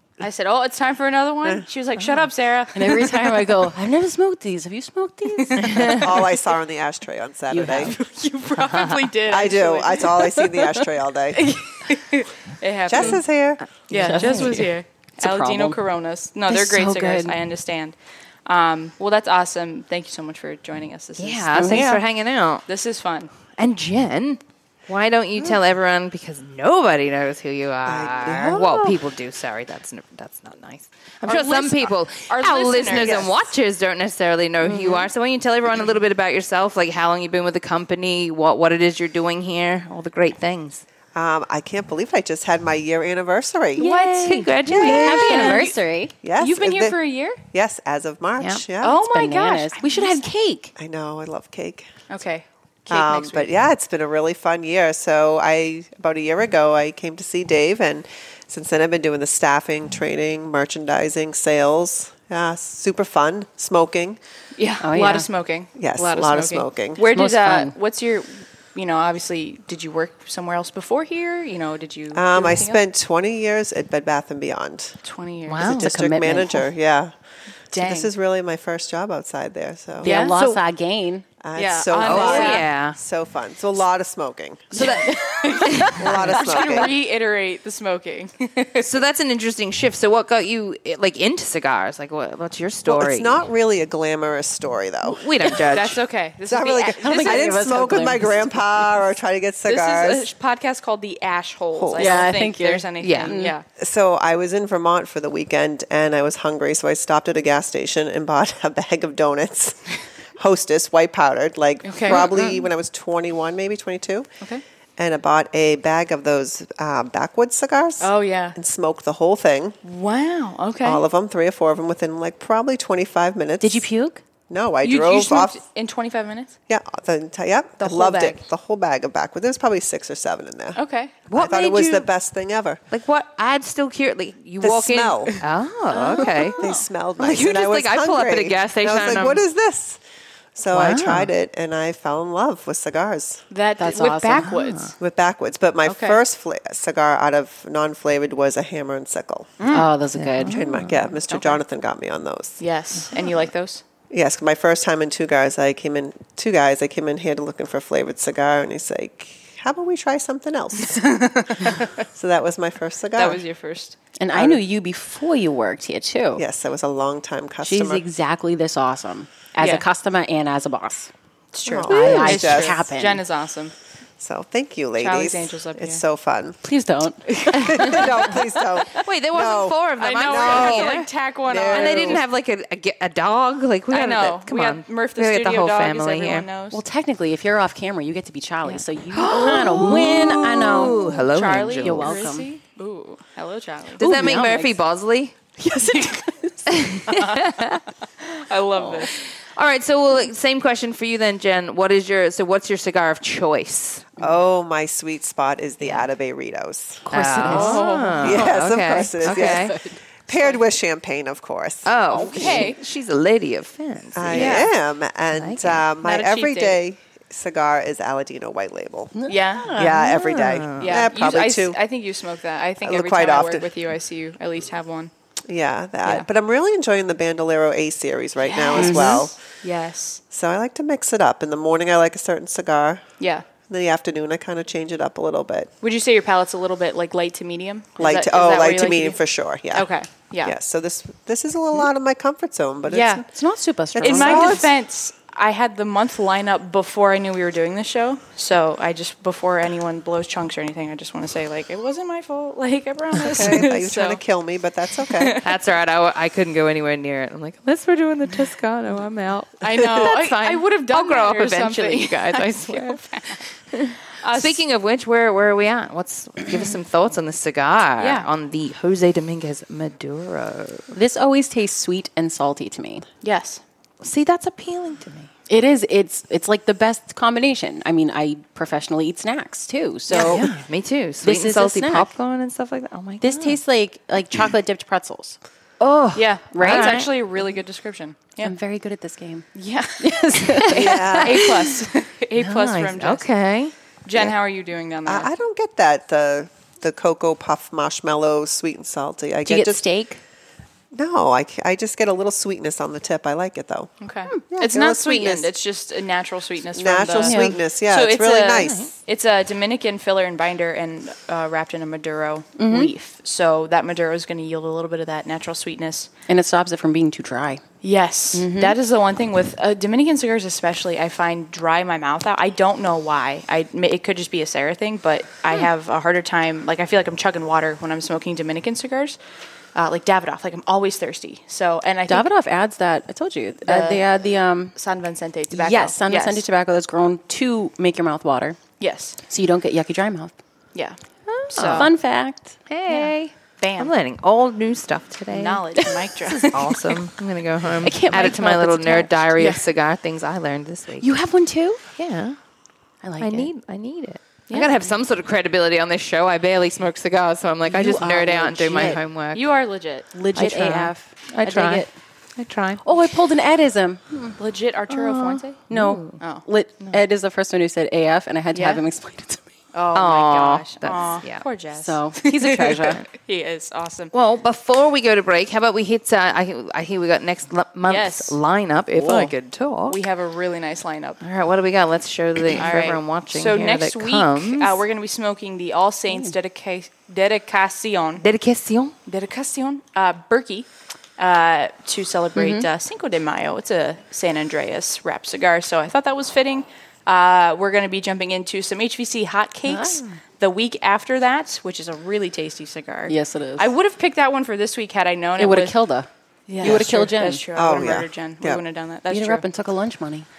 I said, "Oh, it's time for another one." She was like, "Shut up, Sarah." And every time I go, I've never smoked these. Have you smoked these? all I saw on the ashtray on Saturday. you probably did. I do. actually. That's all I see in the ashtray all day. It happened. Jess is here. Yeah, Jess was here. a Aladino problem. Coronas. No, They're they're, great so cigars. good. I understand. Um, well, that's awesome. Thank you so much for joining us. This Yeah, is thanks for hanging out. this is fun. And Jen, why don't you tell everyone because nobody knows who you are? know. Well, people do. Sorry, that's n- that's not nice. I'm Our sure some listen- people, our our, listeners. listeners, Yes. and watchers, don't necessarily know who Mm-hmm. you are. So, why don't you tell everyone a little bit about yourself, like how long you've been with the company, what what it is you're doing here, all the great things. Um, I can't believe I just had my year anniversary. What? Congratulations! Happy anniversary. Yes, You've been is here the- for a year. yes, as of March. Yeah. oh my bananas. gosh, We should have had cake. I know. I love cake. Okay, Cake Um, next but week. yeah, it's been a really fun year. So I about a year ago I came to see Dave, and since then I've been doing the staffing, training, merchandising, sales. Yeah, super fun. Smoking. yeah, Oh, a lot yeah. of smoking. Yes, a lot, lot of of, smoking. smoking. Where Most did uh, fun. what's your you know obviously did you work somewhere else before here? You know, did you? do Um, I anything else? spent 20 years at Bed Bath and Beyond. twenty years. Wow. It's a district commitment. manager. Yeah. So Dang. this is really my first job outside there. So Yeah. Yeah, loss So- I gain. Uh, it's Yeah, so honestly. fun. Oh, yeah. So fun. So a lot of smoking. So that a lot of I'm gonna smoking. reiterate the smoking. So that's an interesting shift. So, what got you eh, like into cigars? Like, what, what's your story? Well, it's not really a glamorous story though. We don't judge. That's okay. It's This not is the really. a- good. this is- I any of didn't us have smoke with my glamorous grandpa Uh, or try to get cigars. This is a sh- podcast called The Ash Holes. I Yeah, don't I think think you're- there's anything. Mm-hmm. Yeah. yeah. Mm-hmm. so I was in Vermont for the weekend and I was hungry, so I stopped at a gas station and bought a bag of donuts. Hostess, white powdered, like Okay. Mm. probably when I was 21, maybe 22. Okay. And I bought a bag of those uh, backwoods cigars. Oh, yeah. And smoked the whole thing, Wow. Okay. all of them, three or four of them, within like probably 25 minutes. Did you puke? No, I you, drove you off. smoked in 25 minutes? Yeah, the entire. Yep, The I whole loved bag. it. The whole bag of backwoods. There's probably six or seven in there. Okay. I thought it made was you- the best thing ever. Like what? I'd still cure. Like you The walk smell. in. Oh, okay. They smelled nice. Like, you and I just, was like, I pull up at a hungry. gas And I station was like, and what I'm- is this? So I tried it and I fell in love with cigars, That, That's with awesome. backwoods. with backwoods. But my Okay. first fla- cigar out of non flavored was a hammer and sickle. Mm. Oh, those are good. Trademark. Yeah, Mr. Jonathan got me on those. Yes. And you like those? Yes, my first time in Two Guys, I came in, Two Guys, I came in here looking for a flavored cigar and he's like, how about we try something else? so that was my first cigar. That was your first. And I knew you before you worked here too. Yes, I was a long time She's customer. exactly this awesome as Yeah. a customer and as a boss. It's true. I, I It's true. happen. Jen is awesome. So thank you, ladies. Charlie's Angels up it's here. so fun. Please don't. no, please don't. Wait, there wasn't No. four of them. I know. I'm We're gonna have sorry. to, like tack one No. on. and they didn't have like a a, ge- a dog. Like we I gotta- know. Come we on, got Murph the We gotta studio get the whole dog, family as everyone here. knows. Well, technically, if you're off camera, you get to be Charlie. So you kind of win. I know. Hello, Charlie, Angel. You're welcome. Chrissy? Ooh, hello, Charlie. Does that make now Murphy makes- Bosley? I love this. All right. So, well, like, same question for you then, Jen. What is your? So, what's your cigar of choice? Oh, my sweet spot is the Atabay Ritos. Of course it Oh. is. Oh. yes, okay, of course it is. okay. Yes. Paired with champagne, of course. Oh, Okay. She's a lady of fancy. I yeah. am. And uh, my Not a cheap everyday cigar is Aladino White Label. Oh. Mm. Yeah. Yeah, every day. Yeah, Eh, you- probably I, s- two. I think you smoke that. I think I look every quite time I often. work with you, I see you at least have one. yeah, that. Yeah. But I'm really enjoying the Bandolero A series right now as well. Yes. So I like to mix it up. In the morning, I like a certain cigar. Yeah. In the afternoon, I kind of change it up a little bit. Would you say your palate's a little bit like light to medium? Is Light that- to, is that oh, where light you to medium do- for sure. Yeah. Okay. Yeah. Yes. So this this is a little out of my comfort zone, but Yeah. it's, It's not super strong. In my Well, it's- defense, I had the month lineup before I knew we were doing this show. So I just before anyone blows chunks or anything, I just want to say like it wasn't my fault. Like I promise. Okay, I thought you were So- trying to kill me, but that's okay. That's all right. I, w- I couldn't go anywhere near it. I'm like, unless we're doing the Toscano, I'm out. I know. That's I, fine. would have I'll done. grow that up or eventually, something. you guys. I swear. Speaking of which, where where are we at? What's give us some thoughts on the cigar? Yeah. on the Jose Dominguez Maduro. This always tastes sweet and salty to me. Yes. See, that's appealing to me. It is. It's it's like the best combination. I mean, I professionally eat snacks too, so yeah, me too. Sweet is a and salty snack. popcorn and stuff like that. Oh my this god, tastes like like chocolate dipped pretzels. Yeah. Right? That's Right. actually a really good description. Yeah. I'm very good at this game. Yeah. Yeah. A plus. A plus Nice. from Jess. Okay, Jen, how are you doing down there? I, I don't get that the the cocoa puff marshmallow sweet and salty. I Do you get just steak? no. I, c- I just get a little sweetness on the tip. I like it though. okay. yeah, get it's a not little sweetness. sweetened. It's just a natural sweetness. from Natural the- sweetness. Yeah, So it's, really a, nice. It's a Dominican filler and binder and uh, wrapped in a Maduro Mm-hmm. leaf. So that Maduro is going to yield a little bit of that natural sweetness. And it stops it from being too dry. Yes, Mm-hmm. That is the one thing with uh, Dominican cigars, especially. I find dry my mouth out. I don't know why. I ma- it could just be a Sarah thing, but Hmm. I have a harder time. Like I feel like I'm chugging water when I'm smoking Dominican cigars, uh, like Davidoff. Like I'm always thirsty. So and I think Davidoff adds that. I told you uh, they add the um. San Vicente tobacco. Yes, San Vicente tobacco that's grown to make your mouth water, Yes, so you don't get yucky dry mouth. yeah. Oh. So Fun fact. hey, bam. I'm learning all new stuff today. knowledge, mic drop. awesome. I'm gonna go home. I can't add wait it to till my it little gets nerd attached. diary of Yeah. cigar things I learned this week. You have one too? yeah, I like I it. need I need it. I gotta have some sort of credibility on this show. I barely smoke cigars, so I'm like, I You just are nerd out and do my legit. homework. you are legit. legit I try. AF. I dig try. it. I try. Oh, I pulled an edism. Legit Arturo Fuente. No, Oh. Lit, Ed is the first one who said AF, and I had to have Yeah? him explain it to me. Oh my gosh. that's- Aw, yeah. Poor Jess. So he's a treasure. he is awesome. Well, before we go to break, how about we hit? Uh, I, I hear we got next l- month's Yes. lineup. If I Whoa. could talk. We have a really nice lineup. all right, what do we got? Let's show the for All right. everyone watching. So here next that week, comes. Hmm. uh, we're going to be smoking the All Saints dedica- Dedicacion, dedication. Dedicacion, uh, Berkey, uh, to celebrate Mm-hmm. uh, Cinco de Mayo. It's a San Andreas wrap cigar, so I thought that was fitting. Uh, we're going to be jumping into some HVC Ah. hotcakes the week after that, which is a really tasty cigar. Yes, it is. I would have picked that one for this week had I known it, it would have was- killed her. Yeah, you would have that's true. killed Jen. That's true. I Oh, would have yeah. murdered Jen. We Yeah. wouldn't have done that. That's Beat her true. up and took her lunch money.